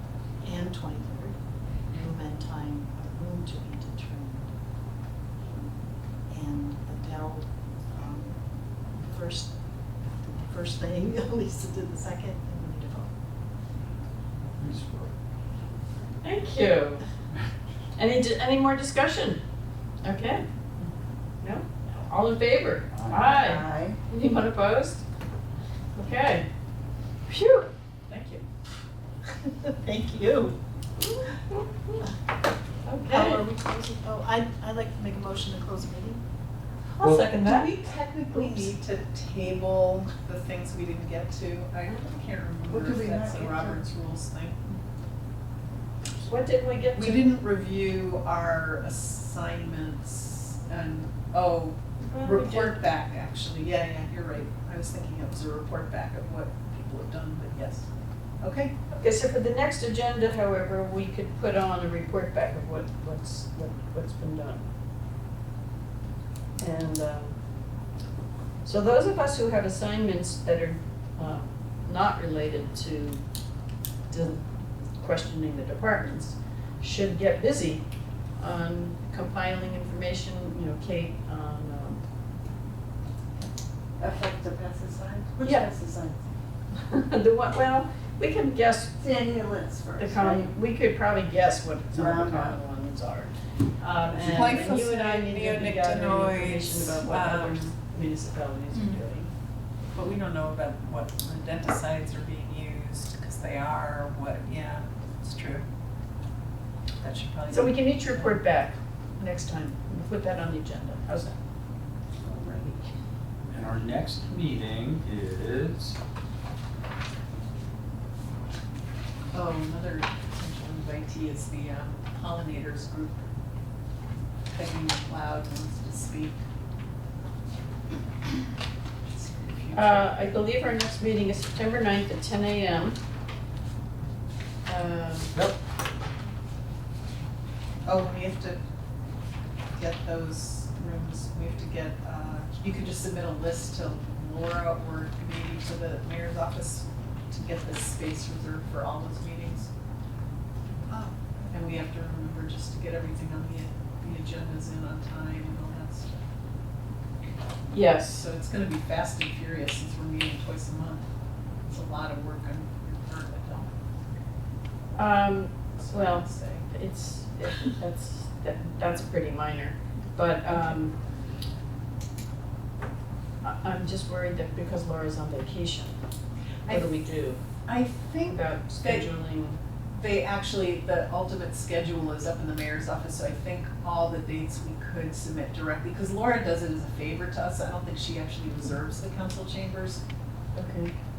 um, first thing, Lisa did the second, and we did vote. Thank you. Any, di- any more discussion? Okay. No? All in favor? Aye. Aye. Anyone opposed? Okay. Phew, thank you. Thank you. How are Okay. we closing? Oh, I, I'd like to make a motion to close the meeting. I'll second Do that. we technically Oops. need to table the things we didn't get to? I can't What did remember we if that's not a get to? Robert's rules thing. What did we get We to? didn't review our assignments and, oh, What did we do? report back, actually. Yeah, yeah, you're right. I was thinking it was a report back of what people have done, but yes. Okay, Okay, so for the next agenda, however, we could put on a report back of what, what's, what- what's been done. And, um, so those of us who have assignments that are, um, not related to the questioning the departments, should get busy on compiling information, you know, Kate, on, Effective pesticides? Which Yeah. pesticides? um, the one, well, we can guess Stimulants The first, right? common, we could probably guess what some of the Roundup. common ones are. Um, and- and you and I need to be gathering Glyphosate, information neonicotinoids, about what other um, municipalities are mm. doing. but we don't know about what rodenticides are being used, because they are, what, yeah, it's true. That should probably. So we be- can each report back next time, We'll put that on the agenda, how's that? And our next meeting is, Oh, another potential invitee is the um, pollinators group. Peggy McLeod wants to speak. Uh, I believe our next meeting is September 9th at ten AM. Um, yep, Oh, we have to get those rooms, we have to get, uh, you could just submit a list to Laura or maybe to the mayor's office to get this space reserved for all those meetings. And we have to remember just to get everything on the, the agendas in on time and all that stuff. Yes, So it's gonna be fast and furious since we're meeting twice a month. It's a lot of work on your part, I don't, um, that's what I well, would say. It's, it- that's, that, that's pretty minor, but, um, I, I'm just worried that because Laura's on vacation, what do we do I think about that- scheduling? they actually, the ultimate schedule is up in the mayor's office, so I think all the dates we could submit directly, because Laura does it as a favor to us, I don't think she actually reserves the council chambers. Okay.